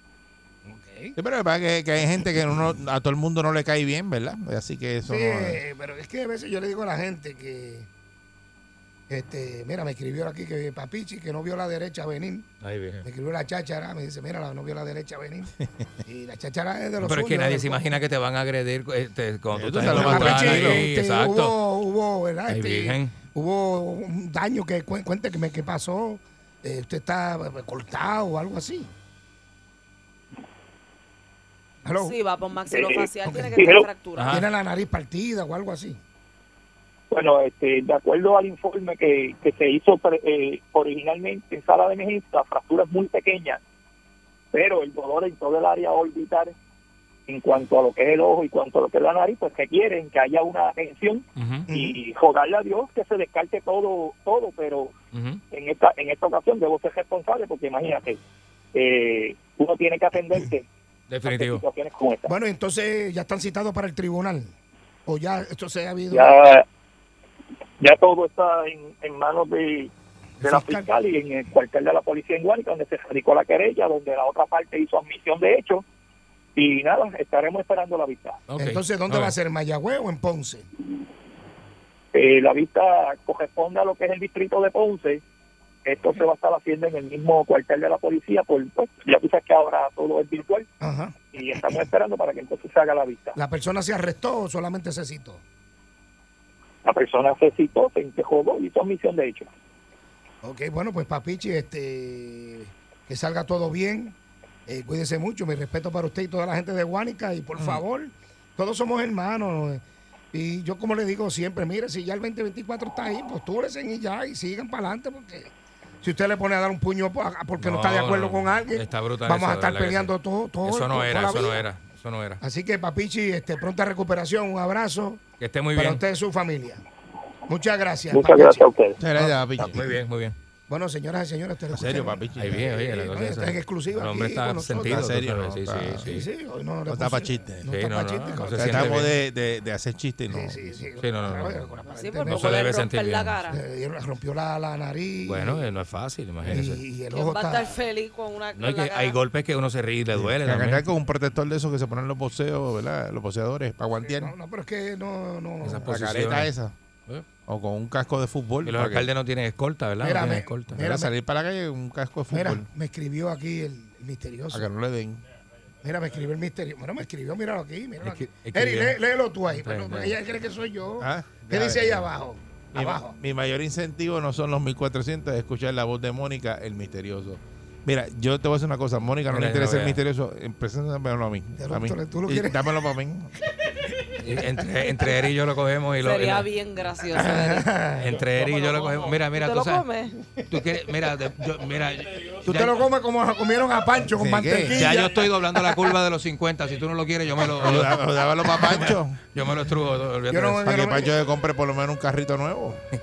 Sí, pero lo que pasa es que, que hay gente que uno, a todo el mundo no le cae bien, ¿verdad? Así que eso Sí, no... pero es que a veces yo le digo a la gente que. Este, mira, me escribió aquí que Papichi, que no vio la derecha venir. Ay, virgen. Me escribió la cháchara, me dice, mira, la- no vio la derecha venir. Y la cháchara es de los Pero es que suyos, nadie de se los- imagina que te van a agredir este, cuando Tú tú estás en estás lo más un lugar Papichi, tranquilo. ahí, este, Exacto. Hubo, hubo, ¿verdad? Ay, Este, virgen. hubo un daño que cu- cuente que me que pasó. Eh, usted está eh, cortado o algo así. Hello. Sí, va por maxilofacial, Eh, tiene ok. que estar Hello. fractura. Ajá. Tiene la nariz partida o algo así. Bueno, este, de acuerdo al informe que, que se hizo pre- eh, originalmente en sala de emergencia, la fractura es muy pequeña, pero el dolor en todo el área orbital, en cuanto a lo que es el ojo y cuanto a lo que es la nariz, pues que quieren que haya una tensión Ujú, y rogarle a Dios que se descarte todo, todo, pero ujú. en esta en esta ocasión debo ser responsable porque imagínate, eh, uno tiene que atenderse a Definitivo. situaciones como esta. Bueno, entonces ya están citados para el tribunal. O ya esto se ha habido. ya, ya todo está en, en manos de, de la Fiscal. fiscal y en el cuartel de la policía en Guánica, donde se radicó la querella, donde la otra parte hizo admisión de hecho. Y nada, estaremos esperando la vista. Ok. Entonces, ¿dónde Ahora, va a ser? ¿En ¿Mayagüez o en Ponce? Eh, la vista corresponde a lo que es el distrito de Ponce. Esto se va a estar haciendo en el mismo cuartel de la policía, por pues, ya tú sabes que ahora todo es virtual Ajá. y estamos esperando para que entonces se haga la vista. ¿La persona se arrestó o solamente se citó? La persona se citó, se interrogó y hizo admisión de hecho. Ok, bueno, pues papichi, este, que salga todo bien. Eh, cuídese mucho. Mi respeto para usted y toda la gente de Guánica. Y por Mm. favor, todos somos hermanos. Y yo, como le digo siempre, mire, si ya el 2024 está ahí, postúresen y ya, y sigan para adelante, porque si usted le pone a dar un puño po- a- porque no, está de acuerdo con alguien, Está brutal vamos eso, a de estar verdad que peleando sí. todo, todo. Eso no toda la era, eso no vida. era, eso no era. Así que, papichi, este, pronta recuperación, un abrazo Que esté Este muy para bien. usted y su familia. Muchas gracias. Muchas papichi. gracias a ustedes. Muchas gracias, papichi. Muy bien, muy bien. Bueno, señoras y señores, te lo Ah, En serio, escucharon. papichi. Ahí bien, oye, la no, cosa está esa. en exclusiva El hombre aquí está con nosotros. sentido. Está serio, Sí, no, sí, está- Sí, sí. sí, hoy no, le No está puse- pa' chiste. No Sí, está no, pa' no, chiste, no cabrón. se siente Tratamos bien. de, de, de hacer chistes, ¿no? Sí, sí, sí. Sí, no, no, no. Sí, por No poco se le debe romper sentir la bien. cara. Le dieron- rompió la, la nariz. Bueno, eh, no es fácil, imagínese. y, y el ¿Quién ojo va a está. estar feliz con una No, hay, con la que, cara? hay golpes que uno se ríe y le duele. Que también. acá con un protector de esos que se ponen los boxeos, ¿verdad? Los boxeadores, para guantear. No, no, pero es que no, no. Esas la posiciones. careta esa. ¿Eh? O con un casco de fútbol. Y los para que- alcaldes no tienen escolta, ¿verdad? Mira, no tienen me- escolta. para mira, salir para la calle con un casco de Mira, fútbol. me escribió aquí el Para misterioso. que no le den. Mira, me escribió el misterioso. Bueno, me escribió, míralo aquí, míralo aquí. Escri- escribió. Eri, lé- léelo tú ahí. Está pero bien, está bien. ella cree que soy yo. Ah, ¿Qué ya dice ves. ahí abajo? Mi, Abajo. mi mayor incentivo no son los 1400, es escuchar la voz de Mónica, el misterioso. Mira, yo te voy a decir una cosa, Mónica, no Mira, le interesa no el vea. misterioso, eh, preséntamelo a mí. Ya A lo- mí. tú lo- tú lo Y quieres. Dámelo para mí. Y Entre, entre él y yo lo cogemos y lo. y Sería lo- bien gracioso. ¿verdad? entre él y yo lo cogemos. Mira, ¿Tú mira, te tú, lo sabes. comes? Tú quieres, mira, de- yo, mira. Tú ya- te lo comes como lo comieron a Pancho con ¿De qué? mantequilla. Ya yo estoy doblando la curva de los 50. Si tú no lo quieres, yo me lo, O dá- o dámelo para Pancho. yo me lo estrujo. olvídate Yo no de eso. me- Para que Pancho le compre por lo menos un carrito nuevo.